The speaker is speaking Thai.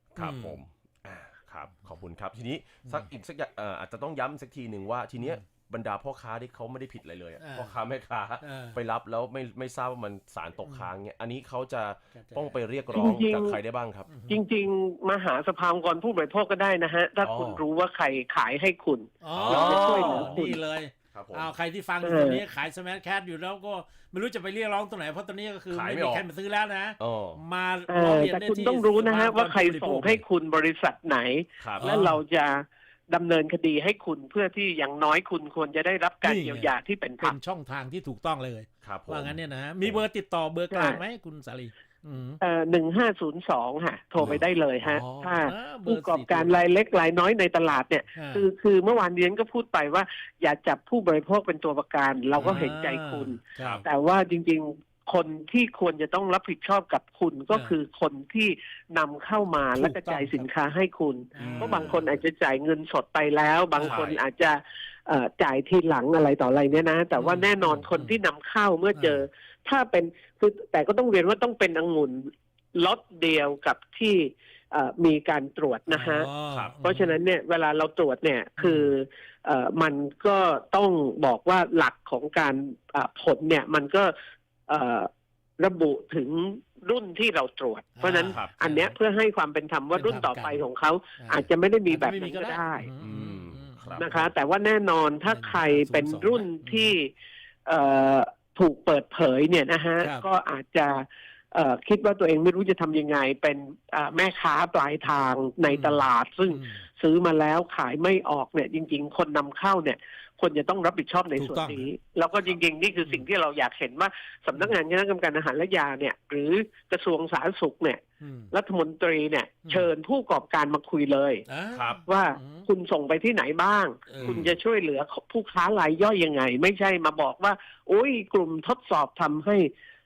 ครับอืมผมอ่าครับขอบคุณครับทีนี้สักอีกสักอย่างเอ่ออาจจะต้องย้ำสักทีหนึ่งว่าทีเนี้ยอืม บรรดาพ่อค้าที่เขาไม่ได้ผิดอะไรเลยอะอ่าพ่อค้าแม่ค้าเออไปรับแล้วไม่ไม่ทราบว่ามันสารตกค้างเนี่ยอันนี้เขาจะเข้าใจต้องไปเรียกร้องจริงๆ จากใครได้บ้างครับ จริง ๆ มาหาสภาองค์กรผู้บริโภคก็ได้นะฮะ ถ้าอ๋อ คุณรู้ว่าใครขายให้คุณ อ๋อเราจะช่วยเหลือคุณ นี่เลยครับผม อ้าวใครที่ฟังอยู่เออตอนนี้ขายสมาร์ทแคทอยู่แล้วก็ไม่รู้จะไปเรียกร้องตรงไหนเพราะตอนนี้ก็คือขายไม่ไม่มีออก ใครมาซื้อแล้วนะ อ๋อมาเอร้องอเรียนแต่ได้คุณที่ต้องรู้นะฮะสภว่าใครส่งให้คุณบริษัทไหน ครับอ๋อและเราจะ ดำเนินคดีให้คุณเพื่อที่อย่างน้อยคุณควรจะได้รับการนี่ไงเยียวยาที่เป็นธรเป็รมนช่องทางที่ถูกต้องเลยครับผมว่างั้นเนี่ยนะฮะมีเบอร์ติดต่อเบอร์กลางไหมคุณสาลีอืมเอ่อหนึ่งห้าศูนย์สองฮะโทรไปได้เลยฮะอ๋อถ้าอ่าเบอผู้ร์ประกอบสี่การตัวรายเล็กรายน้อยในตลาดเนี่ยาคือคือเมื่อวานเรียนก็พูดไปว่า อย่าจับผู้บริโภคเป็นตัวประกัน เราก็เห็นใจคุณครับแต่ว่าจริงๆ คนที่ควรจะต้องรับผิดชอบกับคุณก็อ่าคือคนที่นำเข้ามาถูกและกระจายต้องสินค้าให้คุณอ่เพราะบางคนอาจจะจ่ายเงินสดไปแล้ว บางคนใช่อาจจะเอ่อจ่ายทีหลังอะไรต่ออะไรเนี่ยนะ แต่ว่าอืมแน่นอนอืมคนที่นำเข้าเมื่อเจอ ถ้าเป็นคือแต่ก็ต้องเรียนว่าต้องเป็นองุ่นล็อตเดียวกับที่เอ่อมีการตรวจนะฮะอ๋อครับเพราะฉะนั้นเนี่ยเวลาเราตรวจเนี่ยคือเอ่อมันก็ต้องบอกว่าหลักของการอ่าผลเนี่ย มันก็เอ่อ ระบุถึงรุ่นที่เราตรวจ เพราะฉะนั้นครับ อันเนี้ยเพื่อให้ความเป็นธรรมว่ารุ่นต่อไปของเขา อาจจะไม่ได้มีแบบนั้นก็ได้อืมครับ นะคะ แต่ว่าแน่นอนถ้าใครเป็นรุ่นที่เอ่อถูกเปิดเผยเนี่ยนะฮะครับ ก็อาจจะเอ่อ คิดว่าตัวเองไม่รู้จะทำยังไง เป็นอ่าแม่ค้าปลายทางในตลาด ซึ่งอืมซื้อมาแล้วขายไม่ออกเนี่ยจริง ๆ คนนำเข้าเนี่ยควรจะต้องรับผิดชอบในถูกส่วนต้องนี้ แล้วก็จริง ๆ นี่คือสิ่งที่เราอยากเห็นว่าสำนักงานคณะกรรมการอาหารและยาเนี่ย หรือกระทรวงสาธารณสุขเนี่ยอืมรัฐมนตรีเนี่ยอืมเชิญผู้ประกอบการมาคุยเลยอ่าครับว่าอืมคุณส่งไปที่ไหนบ้างเออคุณจะช่วยเหลือผู้ค้ารายย่อยยังไง ไม่ใช่มาบอกว่าโอ้ยกลุ่มทดสอบทำให้